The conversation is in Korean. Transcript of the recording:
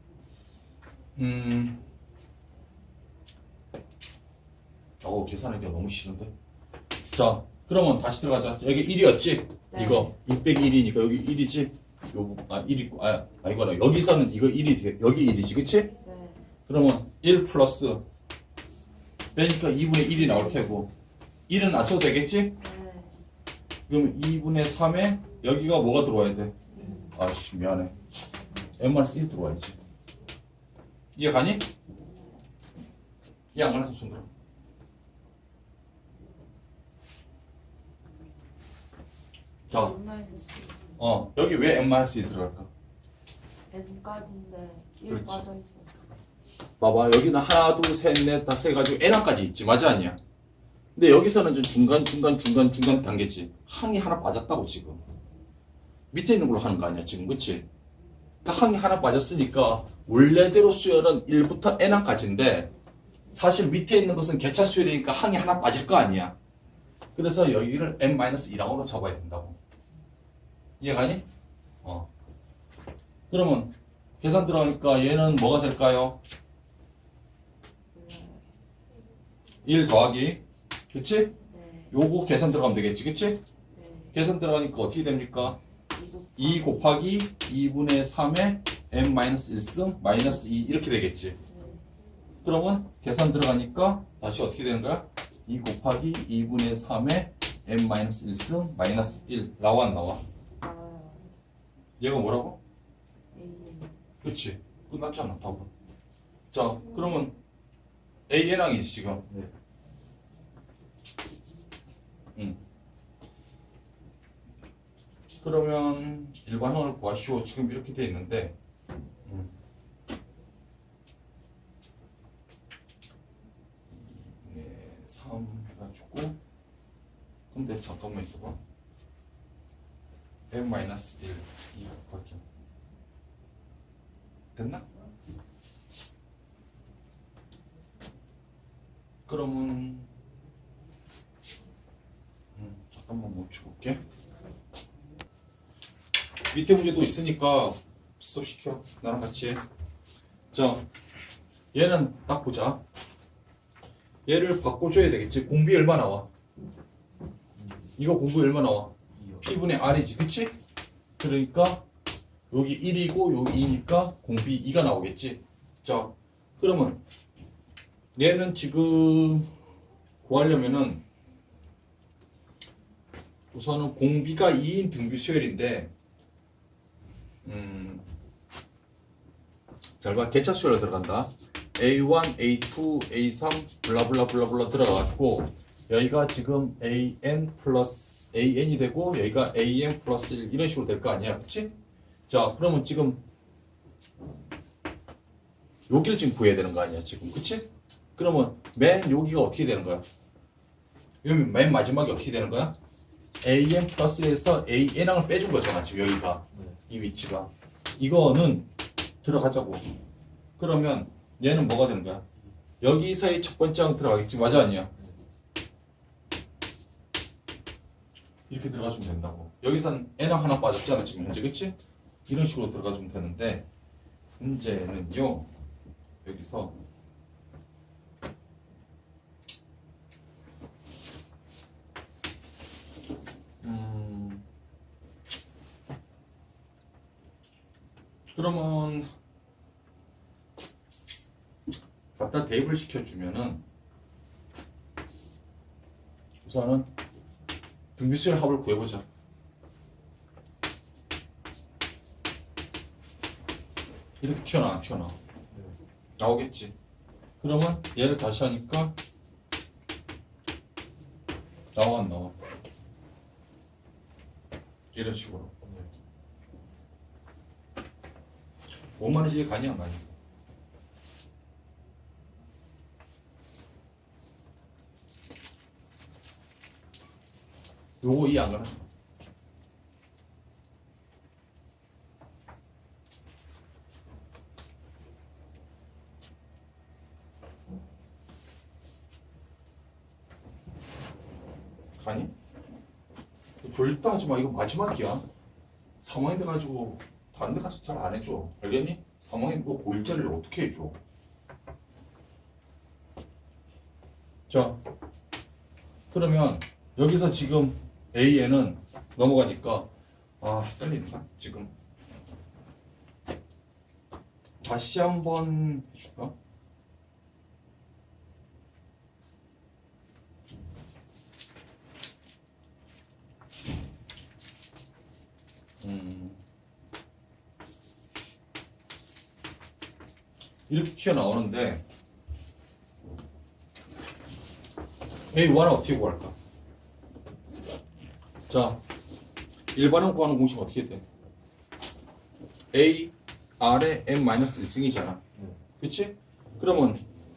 음. 어우, 계산하기가 너무 싫은데. 자, 그러면 다시 들어가자. 여기 1이었지? 네. 이거 6 빼기 1이니까 여기 1이지? 요, 부- 아, 1 있고, 아, 아, 이거는 여기서는 이거 1이 돼. 여기 1이지, 그치? 네. 그러면 1 플러스 빼니까 2분의 1이 나올 테고 1은 안 써도 되겠지? 네. 그럼 2분의 3에 여기가 뭐가 들어와야 돼? 아씨 미안해 n-1 들어와야지 이해 가니? 이해 안 가는 손 들어 자, 마이너스 어. 여기 왜 n-1 들어갈까? n까지인데 1 그렇지. 빠져 있어. 봐봐 여기는 하나 둘셋넷다세 가지고 n항까지 있지. 맞아 아니야? 근데 여기서는 좀 중간 중간 중간 중간 단계지. 항이 하나 빠졌다고 지금. 밑에 있는 걸로 하는 거 아니야 지금. 그치? 딱 항이 하나 빠졌으니까 원래대로 수열은 1부터 n항까지인데 사실 밑에 있는 것은 개차 수열이니까 항이 하나 빠질 거 아니야. 그래서 여기를 n-1항으로 잡아야 된다고 이해가니? 어 그러면 계산 들어가니까 얘는 뭐가 될까요? 1 더하기 그치? 네. 요거 계산 들어가면 되겠지 그치? 네. 계산 들어가니까 어떻게 됩니까? 이거 2 곱하기 2분의 3의 n-1승 마이너스 2 이렇게 되겠지 그러면 계산 들어가니까 다시 어떻게 되는 거야? 2 곱하기 2분의 3의 n-1승 마이너스 1 나와 안 나와? 얘가 뭐라고? 그렇지 끝났잖아 답은 자 그러면 AN항이지 지금 네. 응. 그러면 일반항을 구하시오 지금 이렇게 돼 있는데 음. 2분의 3 해가지고 근데 잠깐만 있어봐 n-1 2 곱하기 됐나? 그러면 음, 잠깐만 멈춰 볼게. 밑에 문제도 있으니까 스톱 시켜. 나랑 같이 해 자 얘는 딱 보자. 얘를 바꿔줘야 되겠지. 공비 얼마 나와? 이거 공비 얼마 나와? P분의 R이지 그치? 그러니까 여기 1이고 여기 2니까 공비 2가 나오겠지 자 그러면 얘는 지금 구하려면은 우선은 공비가 2인 등비 수열인데 음, 잘 봐. 개차 수열로 들어간다. A1, A2, A3 블라블라 블라블라 들어가가지고 여기가 지금 AN 플러스 AN이 되고 여기가 AN 플러스 1 이런 식으로 될 거 아니야. 그치? 자, 그러면 지금 여기를 지금 구해야 되는 거 아니야. 지금. 그치? 그러면 맨 여기가 어떻게 되는 거야? 여기 맨 마지막이 어떻게 되는 거야? AN 플러스 1에서 AN항을 빼준 거잖아. 지금 여기가. 네. 이 위치가 이거는 들어가자고 그러면 얘는 뭐가 되는 거야 여기서의 첫 번째 항 들어가겠지 맞아 아니야 이렇게 들어가주면 된다고. 여기선 n항 하나 빠졌잖아 지금 현재 그치? 이런 식으로 들어가주면 되는데 문제는요 여기서 음 그러면 갖다 대입을 시켜주면은 우선은 등비수열 합을 구해보자. 이렇게 튀어나와, 튀어나와. 네. 나오겠지. 그러면 얘를 다시 하니까 나와, 안 나와. 이런 식으로. 네. 뭔 말인지 가니 안 가니? 요거 이해 안 가나? 가니? 졸다 하지 마. 이거 마지막이야. 상황이 돼가지고 다른 데 가서 잘 안 해줘. 알겠니? 상황이 그거 고일자를 어떻게 해줘? 자, 그러면 여기서 지금 A에는 넘어가니까 아 헷갈린다 지금 다시 한번 해줄까? 음. 이렇게 튀어나오는데 A1은 어떻게 구할까? 자, 일반은 구하는 공식 어떻게 돼? A, R에 M-1승이잖아. 그치? 그러면